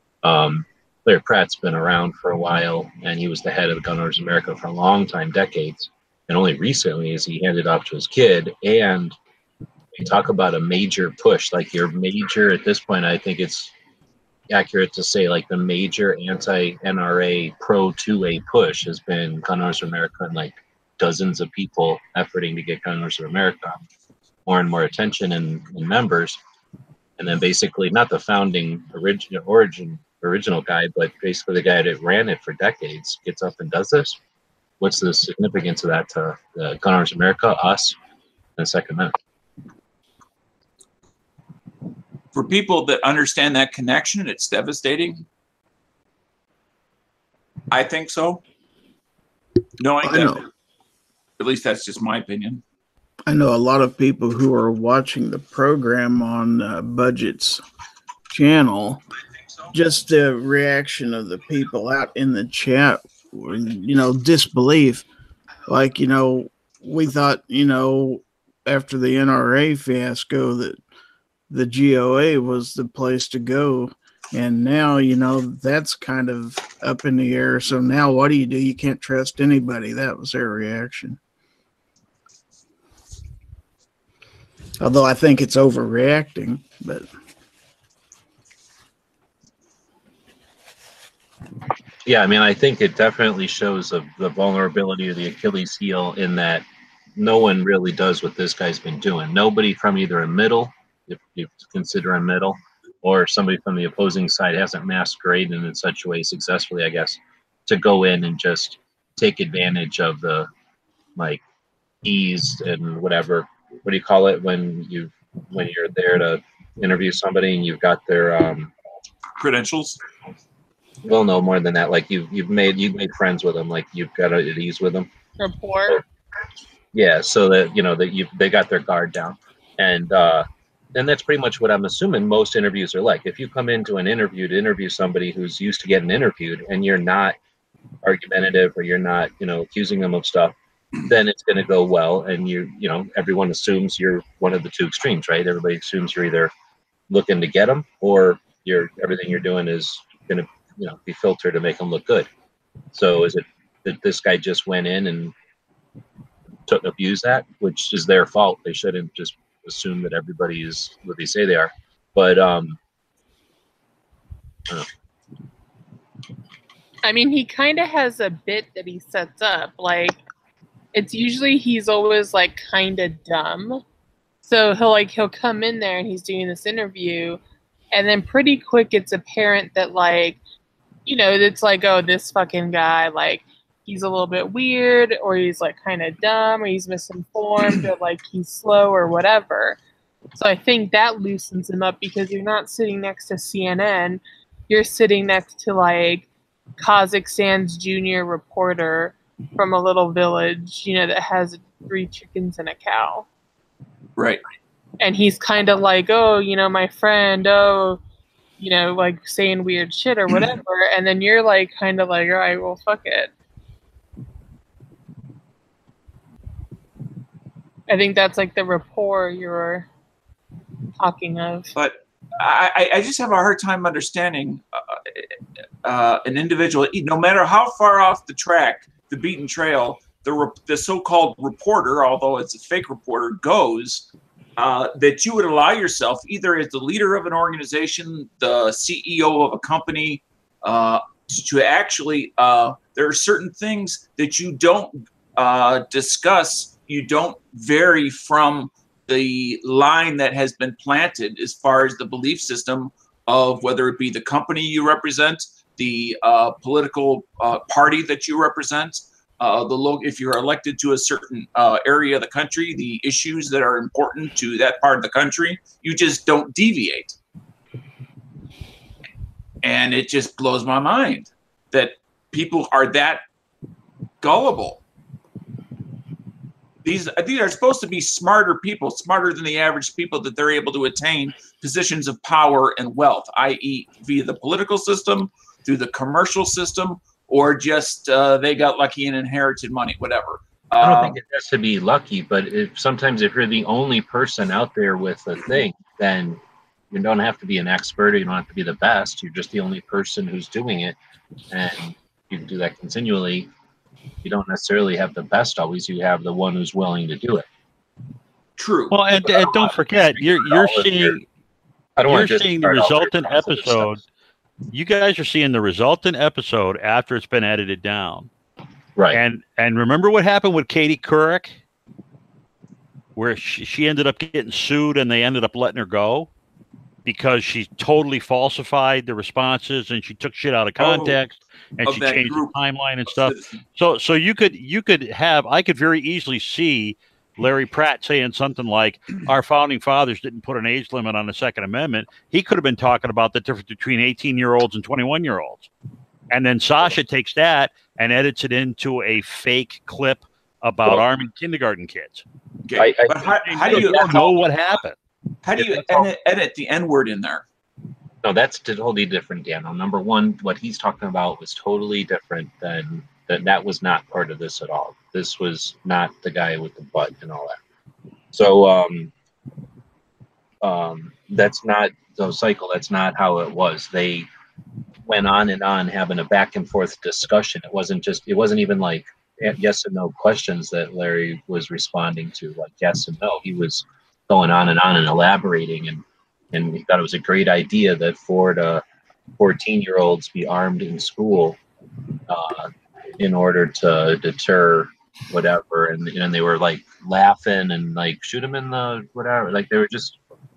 Um, Larry Pratt's been around for a while, and he was the head of Gun Owners America for a long time, decades. And only recently is he handed off to his kid. And talk about a major push, like your major at this point, I think it's accurate to say like the major anti-NRA pro 2A push has been Gun Owners America and like dozens of people efforting to get Gun Owners America more and more attention and, and members. And then basically not the founding origin origin original guy, but basically the guy that ran it for decades gets up and does this. What's the significance of that to uh, Gun Owners America, us, and the Second Amendment? For people that understand that connection, it's devastating. I think so. Knowing I that, know. at least that's just my opinion. I know a lot of people who are watching the program on uh, Budget's channel. Just the reaction of the people out in the chat, you know, disbelief. Like, you know, we thought, you know, after the NRA fiasco that the GOA was the place to go. And now, you know, that's kind of up in the air. So now what do you do? You can't trust anybody. That was their reaction. Although I think it's overreacting, but Yeah, I mean, I think it definitely shows the vulnerability of the Achilles heel in that no one really does what this guy's been doing. Nobody from either a middle, if you consider a middle, or somebody from the opposing side hasn't masqueraded in such a way successfully, I guess, to go in and just take advantage of the like ease and whatever. What do you call it when you when you're there to interview somebody and you've got their um, Credentials. Well, no more than that. Like you've you've made you've made friends with them. Like you've got at ease with them. Report. Yeah, so that you know that you they got their guard down, and uh, and that's pretty much what I'm assuming most interviews are like. If you come into an interview to interview somebody who's used to getting interviewed, and you're not argumentative or you're not you know accusing them of stuff, then it's going to go well, and you you know everyone assumes you're one of the two extremes, right? Everybody assumes you're either looking to get them or you're everything you're doing is going to you know be filtered to make them look good. So is it that this guy just went in and took abuse that, which is their fault. They shouldn't just assume that everybody is what they say they are. But um, I mean, he kind of has a bit that he sets up. Like, it's usually he's always like kind of dumb. So he'll like he'll come in there and he's doing this interview, and then pretty quick it's apparent that like, you know, it's like oh this fucking guy like he's a little bit weird or he's like kind of dumb or he's misinformed or like he's slow or whatever. So I think that loosens him up because you're not sitting next to CNN, you're sitting next to like Kazakhstan's junior reporter from a little village, you know, that has three chickens and a cow. Right. And he's kind of like, oh, you know, my friend, oh, you know, like saying weird shit or whatever. and then you're like, kind of like, all right, well, fuck it. I think that's like the rapport you're talking of. But I, I just have a hard time understanding uh, uh, an individual, no matter how far off the track, the beaten trail, the, the so-called reporter, although it's a fake reporter, goes, uh, that you would allow yourself, either as the leader of an organization, the CEO of a company, uh, to actually, uh, there are certain things that you don't uh, discuss, you don't vary from the line that has been planted as far as the belief system of whether it be the company you represent, the uh, political uh, party that you represent, uh, the lo- if you're elected to a certain uh, area of the country, the issues that are important to that part of the country, you just don't deviate. And it just blows my mind that people are that gullible. These, these are supposed to be smarter people, smarter than the average people that they're able to attain positions of power and wealth, i.e., via the political system, through the commercial system, or just uh, they got lucky and inherited money, whatever. I don't Um, think it has to be lucky, but if sometimes if you're the only person out there with a thing, then you don't have to be an expert. You don't have to be the best. You're just the only person who's doing it, and you can do that continually. You don't necessarily have the best always. You have the one who's willing to do it. true. Well, and, and don't forget, you're you're All your- seeing I don't you're want to seeing the discard all their resultant positive episode. You guys are seeing the resultant episode after it's been edited down. right? And and remember what happened with Katie Couric, where she, she ended up getting sued and they ended up letting her go because she totally falsified the responses and she took shit out of Oh, context and of she changed group the timeline and stuff. So so you could you could have I could very easily see Larry Pratt saying something like our founding fathers didn't put an age limit on the Second Amendment. He could have been talking about the difference between 18 year olds and 21 year olds. And then Sacha takes that and edits it into a fake clip about Well- arming kindergarten kids. Okay. I- I but how, how do You you don't know what happened. how do you edit, edit the N word in there? No, that's totally different, Daniel. Number one, what he's talking about was totally different than that. That was not part of this at all. This was not the guy with the butt and all that. So, um, um, that's not the cycle. That's not how it was. They went on and on having a back and forth discussion. It wasn't just. It wasn't even like yes and no questions that Larry was responding to, like yes and no. He was going on and on and elaborating and and we thought it was a great idea that four to 14 year olds be armed in school uh, in order to deter whatever. And, and they were like laughing and like shoot them in the whatever. Like they were just it